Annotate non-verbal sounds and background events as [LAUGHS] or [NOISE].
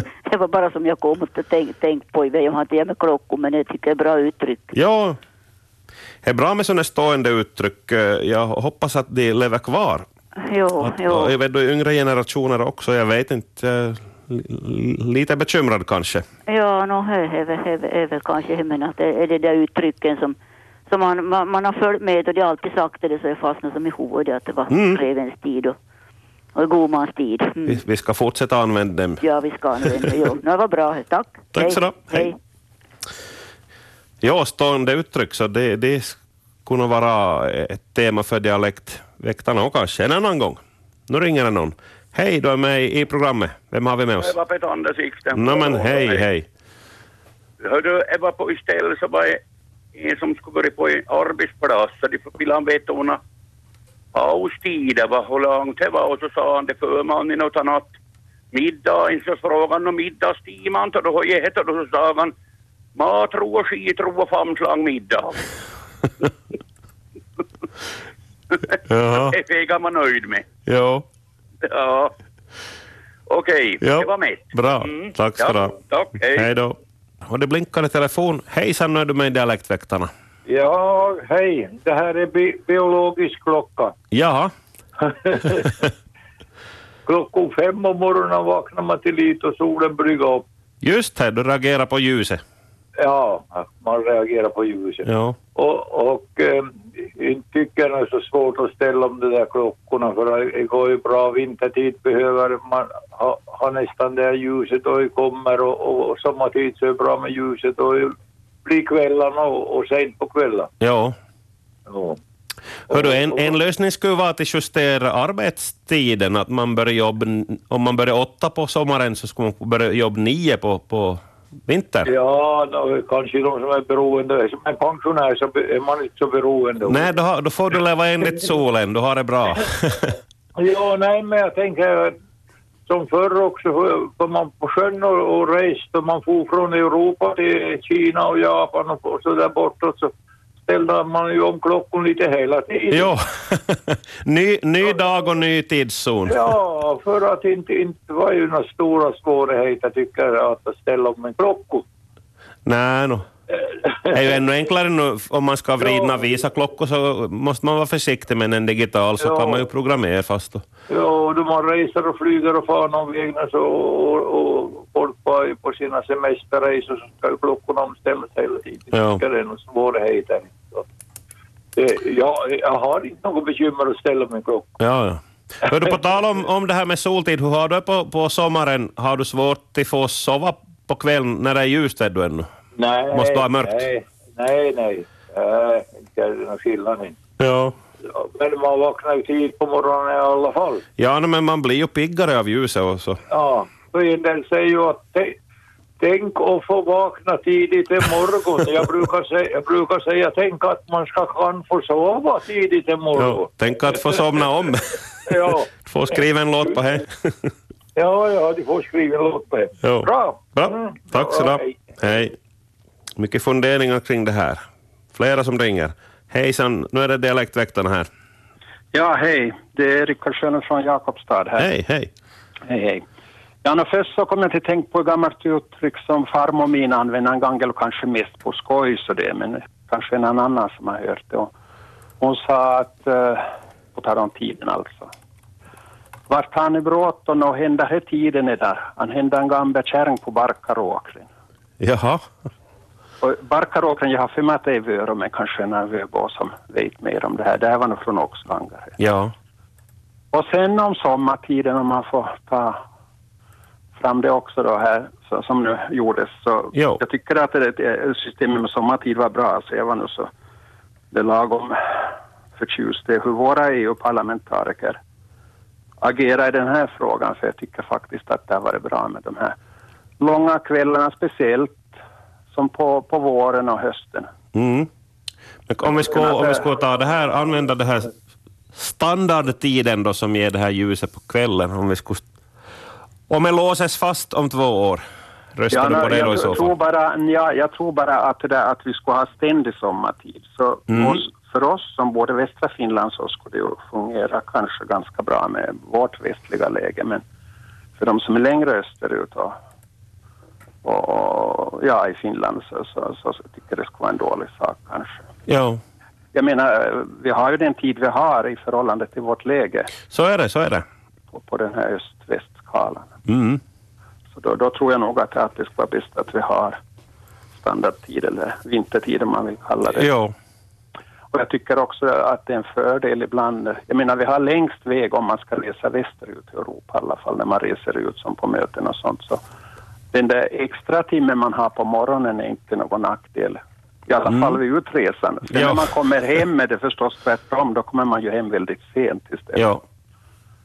Det var bara som jag kom och tänk, tänkt på i väg. Jag har inte ge mig klockor, men jag tycker det är bra uttryck. ja. Det är bra med sådana stående uttryck. Eh, Jag hoppas att de lever kvar. Jo, Att, och jag jo, vet, då yngre generationer också, jag vet inte. eh, li- Lite bekymrad kanske. ja, nå, he- he- he- he- he- väl kanske, jag menar, att det är det där uttrycken som, som man, man, man har följt med och det har alltid sagt det, så jag fastnar som i huvudet att det var Mm. grevens tid och, och god mans tid. Mm. Vi, vi ska fortsätta använda dem. Ja, vi ska använda, jo. Nå, det var bra, tack. Tack så då. Hej. Hej. Ja, stående uttryck, så det, det skulle nog vara ett tema för dialektväktarna och kanske en annan gång. Nu ringer det någon. Hej, du är med i programmet. Vem har vi med oss? Jag var på ett andra sikte. Nå men hej, hej. Hördu, jag var på istället så var det en som skulle börja på en arbetsplats så de ville han veta om han paustider, vad hur långt det var och så sa han det förmannen åt han att middagen så frågade han om middagstiman och då har jag hett och då sa han matro och skitro och famslang middag. Jaha, [LAUGHS] Det är man nöjd med. ja, Ja. Okej, ja. det var mest. Bra, Mm. tack ska du ja, ha. Tack, hej. Hej då. Och det blinkar i telefon. Hejsan, nu är du med i Dialektväktarna. Ja, hej. Det här är bi- biologisk klocka. [LAUGHS] Jaha, Klockan fem på morgonen vaknar man till lite och solen brygger upp. just det, du reagerar på ljuset. Ja, man reagerar på ljuset. Ja, Och, och eh, inte tycker jag det är så svårt att ställa om de där klockorna för det går ju bra vintertid behöver man ha, ha nästan det här ljuset då det kommer och, och, och sommartid så är det bra med ljuset då det blir kvällarna och, och sent på kvällen. ja. Ja. Hördu, en, en lösning skulle vara att justera arbetstiden, att man börjar jobba, om man börjar åtta på sommaren så skulle man börja jobba nio på, på vintern. Ja, då, kanske de som är beroende. Som en pensionär så be- är man inte så beroende. Nej, då, har- då får du leva enligt solen, du har det bra. [LAUGHS] Ja, nej, men jag tänker eh, som förr också, för man på sjön och, och reste, man for från Europa till Kina och Japan och, och så där bortåt så ställde man ju om klockan lite hela tiden. jo. ny, ny dag och ny tidszon. Ja, för att inte, inte var ju några stora svårigheter tycker jag att ställa om en klocka. Nej, no. Det är ju ännu enklare nu om man ska vridna Ja. visa klockor så måste man vara försiktig men en digital så Ja. kan man ju programmera fast. då. Ja, och då man reser och flyger och far någon väg nu så, och, och folk var ju på sina semesterresor så ska ju klockorna omställas hela tiden. Ja. Ja. Det är någon svårighet där. Så, eh, Jag, jag har inte något bekymmer att ställa min klocka. Ja, ja. Hör du, [LAUGHS] på tal om, om det här med soltid, hur har du det på, på sommaren? Har du svårt att få sova på kvällen när det är ljust vet du ännu? Nej, Måste vara mörkt. Nej, nej, nej. Nej, inte är det någon skillnad inte. Ja. Ja, Men man vaknar ju tid på morgonen i alla fall. Ja, no, men man blir ju piggare av ljuset och så. Ja, och en del säger ju att te- tänk att få vakna tidigt en morgon. Jag brukar, säga, jag brukar säga tänk att man ska kan få sova tidigt en morgon. Ja, tänk att få somna [LAUGHS] om. [LAUGHS] Ja, Få skriva en låt på [LAUGHS] det. ja, ja du får skriva en låt på det. Ja. Bra! Bra, Mm. tack så Ja, du hej. Hej. Mycket funderingar kring det här. Flera som ringer. Hejsan, nu är det dialektväktarna här. Ja, hej. Det är Rickard Schönen från Jakobstad här. Hej, hej. Hej, hej. Ja, nå, först så kom jag till tänka på ett gammalt uttryck som farmor min använde en gång, eller kanske mest på skoj så det, men kanske en annan som har hört det. Och hon sa att, eh, på tal om tiden alltså, vart han är bråttom och hända här tiden är där, han hända en gammal kärring på barkaråkren. Jaha. Och barkaråkren, jag har för mig att det är Vörå, men kanske en av Vöbo som vet mer om det här. Det här var nog från Oxhanger. Ja. Och sen om sommartiden, om man får ta fram det också då här, så, som nu gjordes, så Jo. jag tycker att det, det systemet med sommartid var bra, så jag var nu så det är lagom förtjust i hur våra EU-parlamentariker agerar i den här frågan, för jag tycker faktiskt att det har varit bra med de här långa kvällarna, speciellt som på, på våren och hösten. Mm. Men om vi skulle, om vi skulle ta det här, använda det här standardtiden då som ger det här ljuset på kvällen. Om vi skulle... Om det låses fast om två år, röstar Ja, du på nej, det då i jag, så tror fall? bara, ja, jag tror bara att, det där, att vi ska ha ständig sommartid. Så Mm. oss, för oss som både västra Finland så skulle det ju fungera kanske ganska bra med vårt västliga läge. Men för de som är längre österut och, och ja, i Finland så, så, så, så tycker jag det skulle vara en dålig sak kanske. Ja, Jag menar, vi har ju den tid vi har i förhållande till vårt läge så är det, så är det. på, på den här öst-väst-skalan. Mm. Så då, då tror jag nog att, att det ska vara bäst att vi har standardtid eller vintertid om man vill kalla det. Jo. Och jag tycker också att det är en fördel ibland. Jag menar vi har längst väg om man ska resa västerut i Europa i alla fall när man reser ut som på möten och sånt. Så den där extra timmen man har på morgonen är inte någon nackdel. I alla fall vid utresan. Sen Mm. Ja. när man kommer hem är det förstås tvärtom. Då kommer man ju hem väldigt sent istället. Jo.